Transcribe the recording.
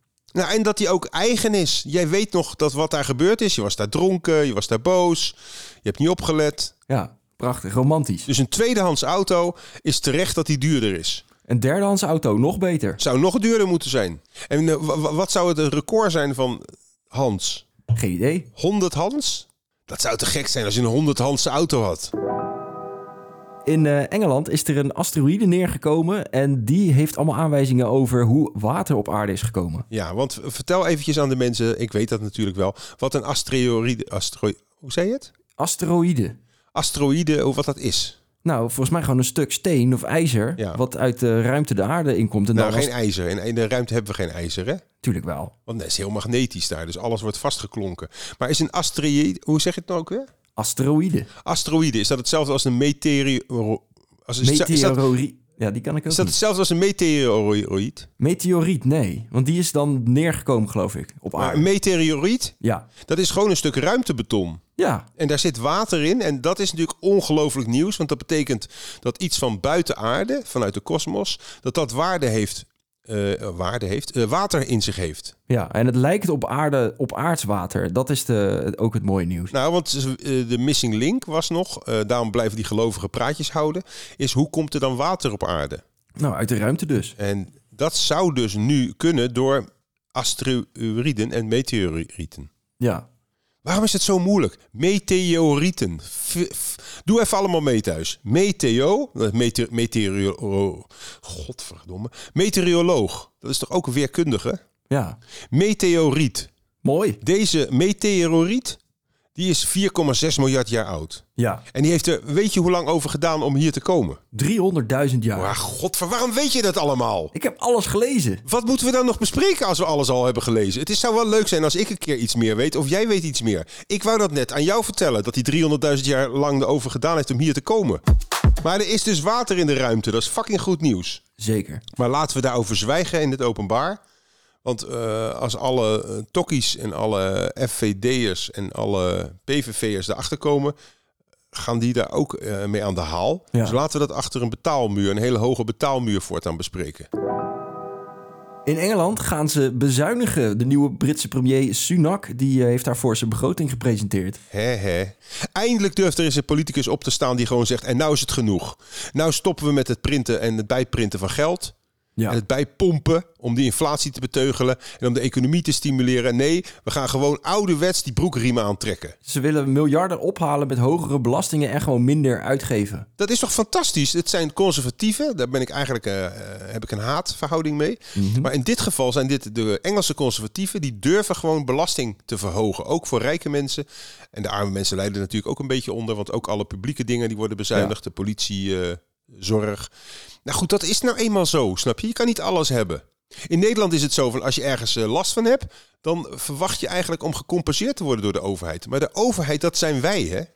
Nou, en dat die ook eigen is. Jij weet nog dat wat daar gebeurd is. Je was daar dronken, je was daar boos, je hebt niet opgelet. Ja, prachtig, romantisch. Dus een tweedehands auto is terecht dat die duurder is. Een derdehands auto, nog beter. Het zou nog duurder moeten zijn. En eh, wa- wa- wat zou het record zijn van Hans? Geen idee. 100 Hans? Dat zou te gek zijn als je een 100 handse auto had. In eh, Engeland is er een asteroïde neergekomen en die heeft allemaal aanwijzingen over hoe water op aarde is gekomen. Ja, want v- vertel eventjes aan de mensen, ik weet dat natuurlijk wel, wat een asteroïde, astero, hoe zei je het? Asteroïde. Asteroïde, of wat dat is. Nou, volgens mij gewoon een stuk steen of ijzer Ja. wat uit de ruimte de aarde inkomt. En Nou, dan geen ijzer. In- In de ruimte hebben we geen ijzer, hè? Natuurlijk wel. Want het is heel magnetisch daar, dus alles wordt vastgeklonken. Maar is een asteroïde, hoe zeg je het nou ook weer? Asteroïde. Asteroïde, is dat hetzelfde als een meteoro... Als Dus is, is, dat, Meteoriet. Ja, die kan ik ook is dat niet. hetzelfde als een meteoroïd? Meteoriet, nee. Want die is dan neergekomen, geloof ik, op Maar aarde. een meteoroïd, Ja. dat is gewoon een stuk ruimtebeton. Ja. En daar zit water in. En dat is natuurlijk ongelooflijk nieuws. Want dat betekent dat iets van buiten aarde, vanuit de kosmos, dat dat waarde heeft. eh, waarde heeft eh, water in zich heeft. Ja, en het lijkt op aarde, op aardswater. Dat is de, ook het mooie nieuws. Nou, want eh, de missing link was nog, eh, daarom blijven die gelovigen praatjes houden, is hoe komt er dan water op aarde? Nou, uit de ruimte dus. En dat zou dus nu kunnen door asteroïden en meteorieten. Ja. Waarom is het zo moeilijk? Meteorieten. F- f- Doe even allemaal mee thuis. Meteo, dat is mete meteoro... oh, Godverdomme. Meteoroloog, dat is toch ook een weerkundige? Ja. Meteoriet. Mooi. Deze meteoriet, die is 4,6 miljard jaar oud. Ja. En die heeft er, weet je hoe lang over gedaan om hier te komen? 300.000 jaar. Maar godver, waarom weet je dat allemaal? Ik heb alles gelezen. Wat moeten we dan nog bespreken als we alles al hebben gelezen? Het is, zou wel leuk zijn als ik een keer iets meer weet of jij weet iets meer. Ik wou dat net aan jou vertellen, dat hij 300.000 jaar lang erover gedaan heeft om hier te komen. Maar er is dus water in de ruimte, dat is fucking goed nieuws. Zeker. Maar laten we daarover zwijgen in het openbaar. Want eh, als alle eh, tokkies en alle FVD'ers en alle PVV'ers erachter komen... gaan die daar ook eh, mee aan de haal. Ja. Dus laten we dat achter een betaalmuur, een hele hoge betaalmuur voortaan bespreken. In Engeland gaan ze bezuinigen. De nieuwe Britse premier Sunak die eh, heeft daarvoor zijn begroting gepresenteerd. Hè, hè. Eindelijk durft er eens een politicus op te staan die gewoon zegt... en nou is het genoeg. Nou stoppen we met het printen en het bijprinten van geld... Ja. En het bijpompen om die inflatie te beteugelen en om de economie te stimuleren. Nee, we gaan gewoon ouderwets die broekriemen aantrekken. Ze willen miljarden ophalen met hogere belastingen en gewoon minder uitgeven. Dat is toch fantastisch? Het zijn conservatieven. Daar ben ik eigenlijk, eh, eh, heb ik een haatverhouding mee. Maar in dit geval zijn dit de Engelse conservatieven. Die durven gewoon belasting te verhogen. Ook voor rijke mensen. En de arme mensen lijden natuurlijk ook een beetje onder. Want ook alle publieke dingen die worden bezuinigd. De politie, eh, zorg. Nou goed, dat is nou eenmaal zo, snap je? Je kan niet alles hebben. In Nederland is het zo van als je ergens eh, last van hebt, dan verwacht je eigenlijk om gecompenseerd te worden door de overheid. Maar de overheid, dat zijn wij, hè?